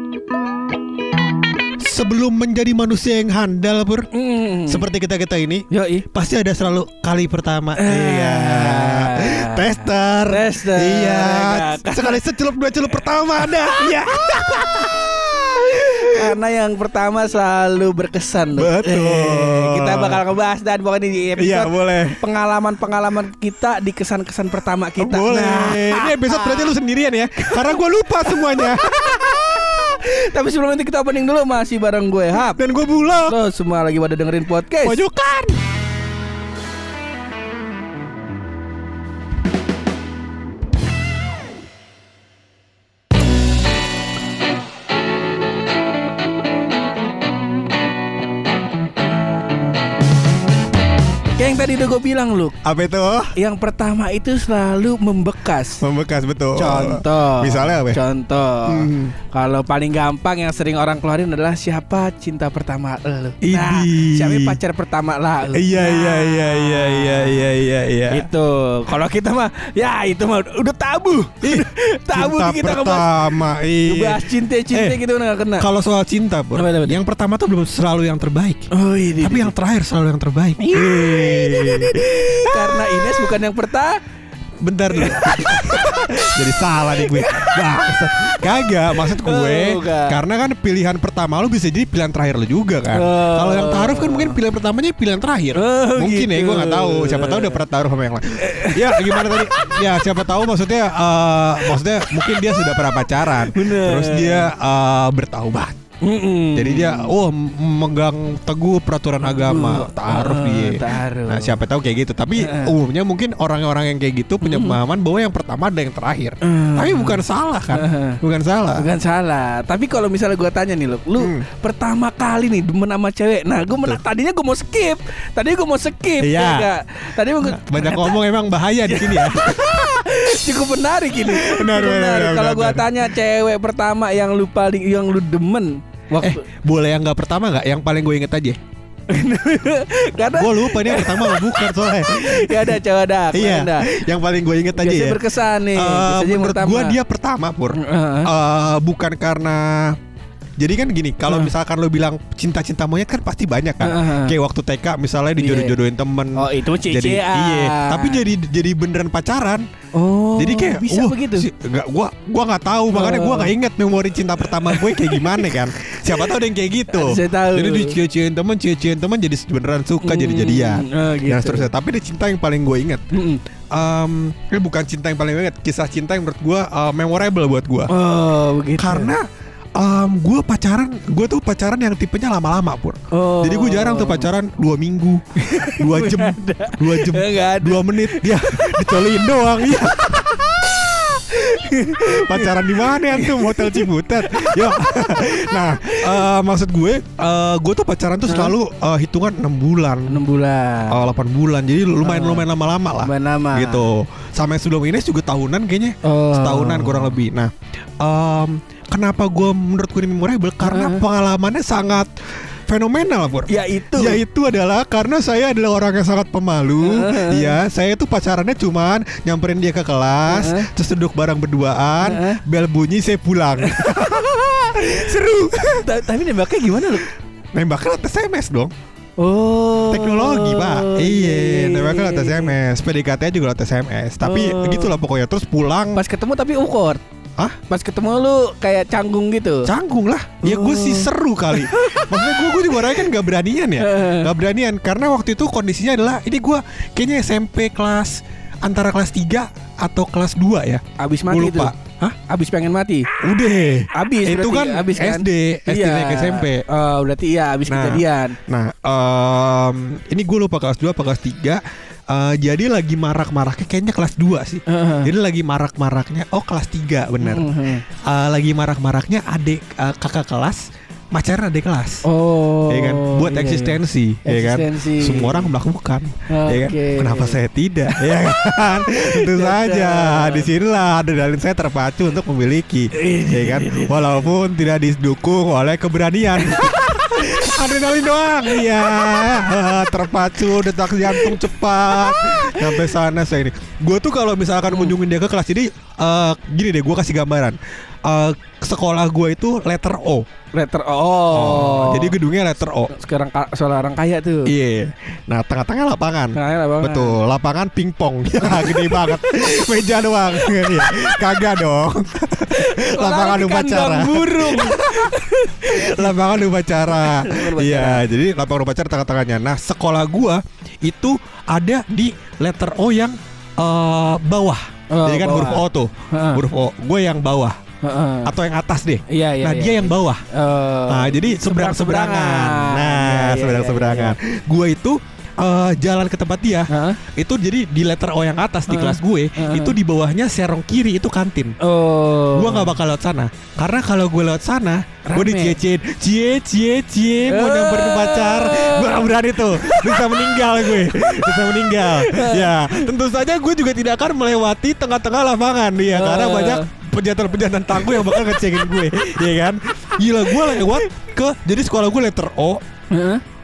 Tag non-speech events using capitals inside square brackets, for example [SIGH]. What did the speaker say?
Sebelum menjadi manusia yang handal pur Hmm. Seperti kita-kita ini Yoi. Pasti ada selalu kali pertama Iya Tester Tester. Iya Sekali secelup dua celup pertama ada Iya [LAUGHS] Karena yang pertama selalu berkesan loh. Betul. Eh, [LAUGHS] kita bakal ngebahas dan pokoknya di episode Iya boleh pengalaman-pengalaman kita di kesan-kesan pertama kita. Boleh Nah, Ini episode berarti lu sendirian ya Karena gue lupa semuanya [LAUGHS] tapi sebelum itu kita opening dulu masih bareng gue Hap. Dan gue bulog Lo semua lagi pada dengerin podcast. Pojokan tadi udah gue bilang lu, Apa itu? yang pertama itu selalu membekas. Membekas betul Contoh. Misalnya apa? Contoh. Hmm. Kalau paling gampang yang sering orang keluarin adalah siapa cinta pertama lu. Nah, Idih. siapa pacar pertama lah lu. Iya Nah, iya iya iya iya iya iya iya Itu. Kalau kita mah ya itu mah udah tabu. [LAUGHS] tabu Cinta kita pertama iya. ngebahas cinta-cinta Eh, gitu nggak kena. Kalau soal cinta, apa? yang pertama tuh belum selalu yang terbaik. Oh ini. Tapi yang terakhir selalu yang terbaik. [LAUGHS] karena Ines bukan yang pertama. Bentar dulu. [LAUGHS] Jadi salah nih gue. Kagak, maksud gue Oh, bukan. karena kan pilihan pertama lu bisa jadi pilihan terakhir lu juga kan. Oh. Kalau yang taruh kan mungkin pilihan pertamanya pilihan terakhir. Oh, mungkin ya gitu. gue nggak tahu. Siapa tahu udah pernah taruh sama yang lain. ya gimana tadi? Ya siapa tahu maksudnya eh, maksudnya mungkin dia sudah pernah pacaran. Bener. Terus dia eh, bertaubat. Mm-mm. Jadi dia oh m- memegang teguh peraturan agama, taruh Ah, dia. taruh. Nah, siapa tahu kayak gitu. Tapi Heeh. umumnya mungkin orang-orang yang kayak gitu punya pemahaman bahwa yang pertama ada yang terakhir. Hmm. Tapi bukan salah kan? Heeh. Bukan salah. Bukan salah. Tapi kalau misalnya gue tanya nih lu, lu Hmm. pertama kali nih demen sama cewek. Nah, gue mena- tadinya gue mau skip. Tadinya gue mau skip. Iya. ya? Tadi mau Banyak ngomong emang bahaya di sini ya. [LAUGHS] cukup menarik ini. Benar, benar, Kalau gue tanya cewek pertama yang lu paling yang lu demen eh, waktu boleh yang nggak pertama nggak? Yang paling gue inget aja. [LAUGHS] karena Gue lupa nih yang pertama bukan soalnya. ya ada cewek ada. [LAUGHS] iya. Yang paling gue inget aja ya. berkesan nih. Eh, yang menurut gue dia pertama pur. Eh, bukan karena jadi kan gini, kalau Heeh. misalkan lo bilang cinta-cinta monyet kan pasti banyak kan. Heeh. Kayak waktu TK misalnya dijodoh-jodohin temen. Oh, itu jadi CCA. iya, tapi jadi jadi beneran pacaran. Oh, jadi kayak bisa wah, begitu. si- nggak, gua gua nggak tahu makanya gua nggak inget memori cinta pertama gue kayak gimana kan. Siapa tahu ada yang kayak gitu. Saya tahu. Jadi dicie-ciein temen, cie-ciein temen jadi beneran suka jadi Hmm, jadian. oh, gitu. Dan seterusnya. Tapi ada cinta yang paling gue inget. Mm-mm. Em, ini bukan cinta yang paling gue inget, kisah cinta yang menurut gue uh, memorable buat gue. Oh, begitu. Karena em, gue pacaran, gue tuh pacaran yang tipenya lama-lama pur. Oh. Jadi gue jarang tuh pacaran dua minggu, dua [LAUGHS] jam, dua jam, dua menit, ya dicolin doang. Iya. pacaran di mana ya tuh hotel Cibutet? Yo. [LAUGHS] nah, eh, maksud gue, eh, gue tuh pacaran tuh selalu eh, hitungan 6 bulan, 6 bulan. eh, 8 bulan. Jadi lumayan lumayan lama-lama lah. Lumayan lama. Gitu. Sama yang sebelum ini juga tahunan kayaknya. Oh. Setahunan kurang lebih. Nah, em, kenapa gue menurut gue ini memorable? Karena Heeh. pengalamannya sangat fenomenal, Pur. Ya itu. Yaitu adalah karena saya adalah orang yang sangat pemalu. Heeh. Ya, saya tuh pacarannya cuman nyamperin dia ke kelas, Heeh. terus duduk bareng berduaan, Heeh. bel bunyi saya pulang. [LAUGHS] Seru. Ta- Tapi nembaknya gimana lu? Nembaknya lewat SMS dong. Oh. Teknologi, Pak. Iya, nembaknya lewat iya. SMS. PDKT juga lewat SMS. Tapi Oh. gitulah pokoknya. Terus pulang. Pas ketemu tapi awkward. Hah? Pas ketemu lu kayak canggung gitu. Canggung lah Ya gue sih Oh. seru kali [LAUGHS] Maksudnya gue gue juga orangnya kan gak beranian ya. Gak beranian Karena waktu itu kondisinya adalah Ini gue kayaknya SMP kelas Antara kelas 3 atau kelas 2 ya Abis mati lupa tuh. Hah? Abis pengen mati. Udah Abis Itu berarti, kan abis kan? SD SD naik ke SMP Oh, berarti iya abis Nah. kejadian. Nah em, Ini gue lupa kelas 2 apa kelas 3 Eh, Jadi lagi marak-maraknya Kayaknya kelas 2 sih. Heeh. Jadi lagi marak-maraknya Oh kelas 3 bener. Mhm. Eh, Lagi marak-maraknya adik eh, kakak kelas Pacaran adik kelas. Oh. ya kan? Buat iya, iya. eksistensi, ya kan? Eksistensi. semua orang melakukan ya kan? Kenapa saya tidak? Ya kan? [LAUGHS] Tentu saja. Di sinilah adrenalin saya terpacu untuk memiliki ya kan? walaupun tidak didukung oleh keberanian [LAUGHS] Adrenalin doang. Iya. [LAUGHS] Terpacu, detak jantung cepat. Sampai sana saya ini. Gue tuh kalau misalkan kunjungin dia ke kelas jadi eh, gini deh, gue kasih gambaran. Eh, sekolah gue itu letter O. Letter oh. Jadi gedungnya letter O. sekarang ka- soal orang kaya tuh. Iya. Nah, tengah-tengah lapangan. Tengahnya lapangan. Betul, lapangan pingpong. [LAUGHS] Ya, gede banget. Meja doang. [LAUGHS] Iya. Kagak dong. [LAUGHS] lapangan upacara. burung. lapangan upacara. upacara. Iya, jadi lapangan upacara tengah-tengahnya. Nah, sekolah gua itu ada di letter O yang eh, bawah. Oh, jadi kan bawah. huruf O tuh. Huruf O. Gue yang bawah Heeh. atau yang atas deh. Iya iya. nah, iya. dia yang bawah. Eh, Nah, jadi seberang-seberangan. seberang-seberangan. Nah, Iya, iya, seberang-seberangan. Gua itu eh, jalan ke tempat dia. Heeh. Itu jadi di letter O yang atas di Heeh. kelas gue, Heeh. itu di bawahnya serong kiri itu kantin. Oh. Gua nggak bakal lewat sana karena kalau gue lewat sana gue diciecin cie cie cie mau Eh. nyamperin pacar gue gak berani tuh bisa meninggal gue bisa meninggal ya tentu saja gue juga tidak akan melewati tengah-tengah lapangan ya karena Eh. banyak pejantan-pejantan tangguh yang bakal ngecekin gue ya kan gila gue lewat ke jadi sekolah gue letter O